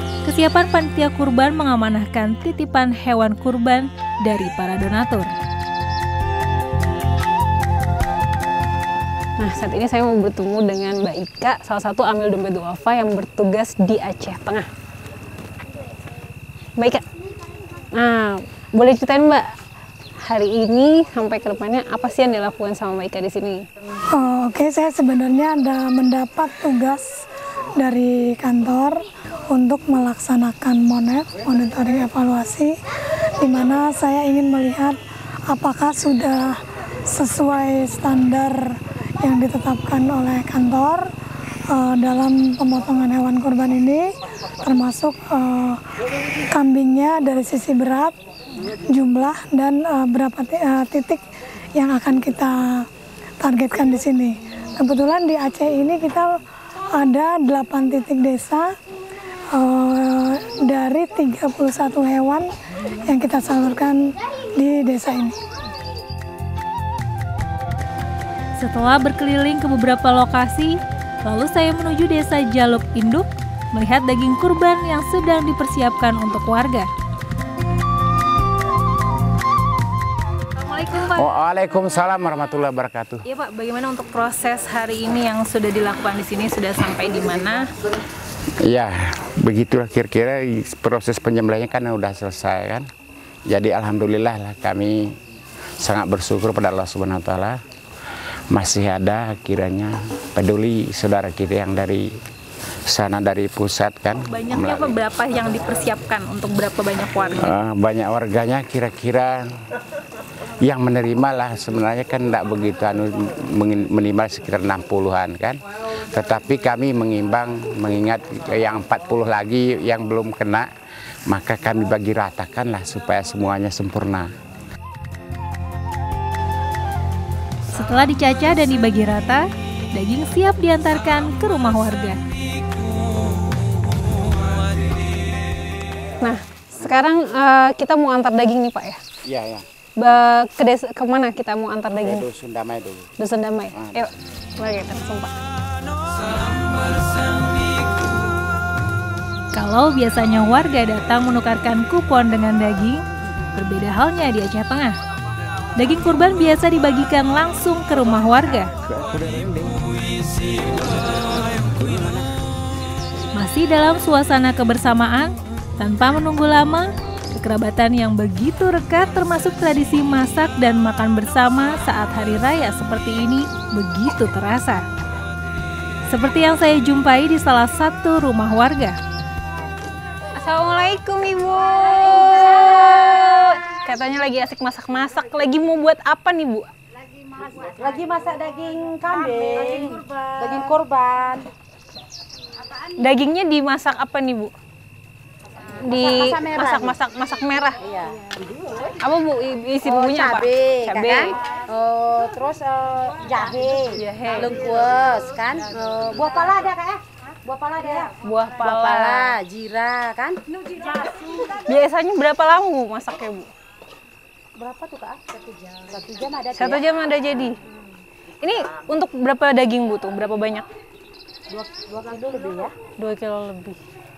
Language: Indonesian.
Kesiapan panitia kurban mengamanahkan titipan hewan kurban dari para donatur. Nah, saat ini saya mau bertemu dengan Mbak Ika, salah satu amil dompet duafa yang bertugas di Aceh Tengah. Mbak Ika, nah, boleh ceritain Mbak, hari ini sampai ke depannya apa sih yang dilakukan sama Mbak Ika di sini? Oh, Oke, saya sebenarnya ada mendapat tugas dari kantor untuk melaksanakan monet, monitoring evaluasi, di mana saya ingin melihat apakah sudah sesuai standar yang ditetapkan oleh kantor eh, dalam pemotongan hewan kurban ini, termasuk eh, kambingnya dari sisi berat, jumlah dan eh, berapa ti- titik yang akan kita targetkan di sini. Kebetulan di Aceh ini kita ada 8 titik desa uh, dari 31 hewan yang kita salurkan di desa ini. Setelah berkeliling ke beberapa lokasi, lalu saya menuju desa Jaluk Induk melihat daging kurban yang sedang dipersiapkan untuk warga. Pak. Waalaikumsalam warahmatullahi wabarakatuh. Iya Pak, bagaimana untuk proses hari ini yang sudah dilakukan di sini sudah sampai di mana? Ya, begitulah kira-kira proses penyembelihannya kan udah selesai kan. Jadi alhamdulillah lah kami sangat bersyukur pada Allah Subhanahu wa taala masih ada kiranya peduli saudara kita yang dari sana dari pusat kan. Banyaknya apa berapa yang dipersiapkan untuk berapa banyak warga? Uh, banyak warganya kira-kira yang menerima lah sebenarnya kan tidak begitu anu minimal sekitar 60-an kan. Tetapi kami mengimbang mengingat yang 40 lagi yang belum kena maka kami bagi ratakan lah supaya semuanya sempurna. Setelah dicacah dan dibagi rata, daging siap diantarkan ke rumah warga. Nah, sekarang uh, kita mau antar daging nih Pak ya. Iya, ya. Ba ke desa ke mana kita mau antar daging? Ya, dusun damai dulu. Dusun damai. Ah, Yuk, mari kita sumpah. Kalau biasanya warga datang menukarkan kupon dengan daging, berbeda halnya di Aceh Tengah. Daging kurban biasa dibagikan langsung ke rumah warga. Masih dalam suasana kebersamaan, tanpa menunggu lama, kekerabatan yang begitu rekat termasuk tradisi masak dan makan bersama saat hari raya seperti ini begitu terasa. Seperti yang saya jumpai di salah satu rumah warga. Assalamualaikum Ibu. Katanya lagi asik masak-masak. Lagi mau buat apa nih Bu? Lagi masak daging kambing, daging kurban. Dagingnya dimasak apa nih Bu? Di Masak merah, masak-masak masak merah. Iya. Apa Bu isi bumbunya apa? cabe, Cabe. kan? Oh, terus eh, jahe, Jahe. lengkuas, kan? Eh, buah pala ada kak ya? Buah pala ada ya? Buah Buah pala. pala, jira, kan? Biasanya berapa lama Bu masaknya Bu? Berapa tuh kak? Satu jam. Satu jam ada. Satu ya? jam ada jadi. Ini untuk berapa daging Bu tuh? Berapa banyak? Dua, dua kilo lebih ya? Dua kilo lebih.